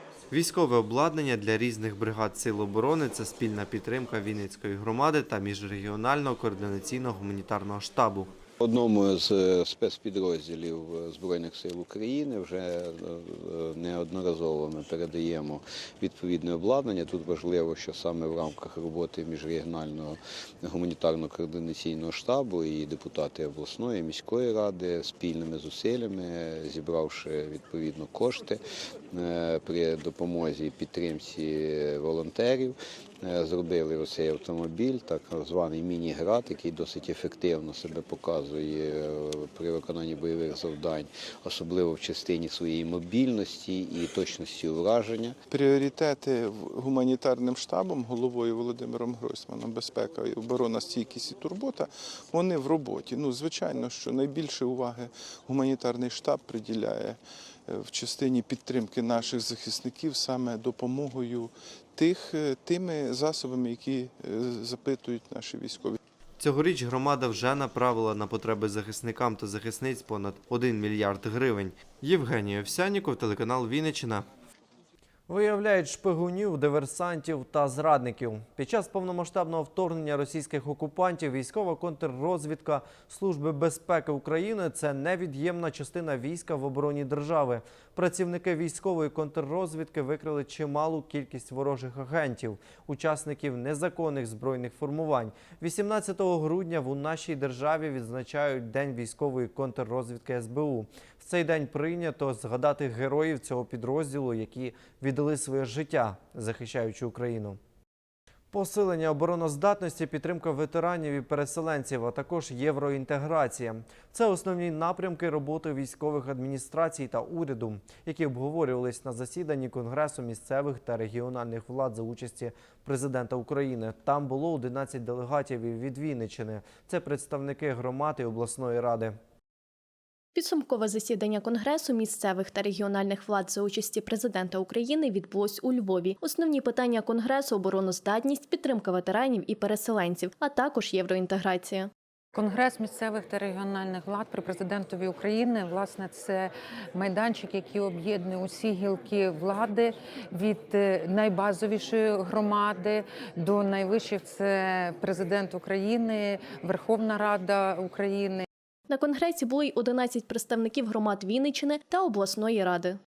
Військове обладнання для різних бригад сил оборони це спільна підтримка Вінницької громади та міжрегіонального координаційного гуманітарного штабу. Одному з е, спецпідрозділів е, Збройних сил України вже е, неодноразово ми передаємо відповідне обладнання. Тут важливо, що саме в рамках роботи міжрегіонального гуманітарно координаційного штабу і депутати обласної міської ради спільними зусиллями, зібравши відповідно кошти при допомозі підтримці волонтерів. Е, Зробили оцей автомобіль, так званий міні-град, який досить ефективно себе показує е, при виконанні бойових завдань, особливо в частині своєї мобільності і точності ураження. Пріоритети гуманітарним штабом, головою Володимиром Гройсманом, безпека, оборона, стійкість і турбота, вони в роботі. Ну, звичайно, що найбільше уваги гуманітарний штаб приділяє е, в частині підтримки наших захисників саме допомогою тих, е, тими засобами, які е, запитують наші військові. Цьогоріч громада вже направила на потреби захисникам та захисниць понад 1 мільярд гривень. Євгеній Овсяніков, телеканал Вінниччина. Виявляють шпигунів, диверсантів та зрадників. Під час повномасштабного вторгнення російських окупантів військова контррозвідка Служби безпеки України це невід'ємна частина війська в обороні держави. Працівники військової контррозвідки викрили чималу кількість ворожих агентів, учасників незаконних збройних формувань. 18 грудня в нашій державі відзначають День військової контррозвідки СБУ. В цей день прийнято згадати героїв цього підрозділу, які віддали своє життя, захищаючи Україну. Посилення обороноздатності, підтримка ветеранів і переселенців, а також євроінтеграція це основні напрямки роботи військових адміністрацій та уряду, які обговорювались на засіданні Конгресу місцевих та регіональних влад за участі президента України. Там було 11 делегатів від Вінниччини. Це представники громад і обласної ради. Підсумкове засідання Конгресу місцевих та регіональних влад за участі президента України відбулось у Львові. Основні питання конгресу обороноздатність, підтримка ветеранів і переселенців, а також євроінтеграція. Конгрес місцевих та регіональних влад при президентові України власне це майданчик, який об'єднує усі гілки влади від е, найбазовішої громади до найвищих. Це президент України, Верховна Рада України. На конгресі були й 11 представників громад Вінниччини та обласної ради.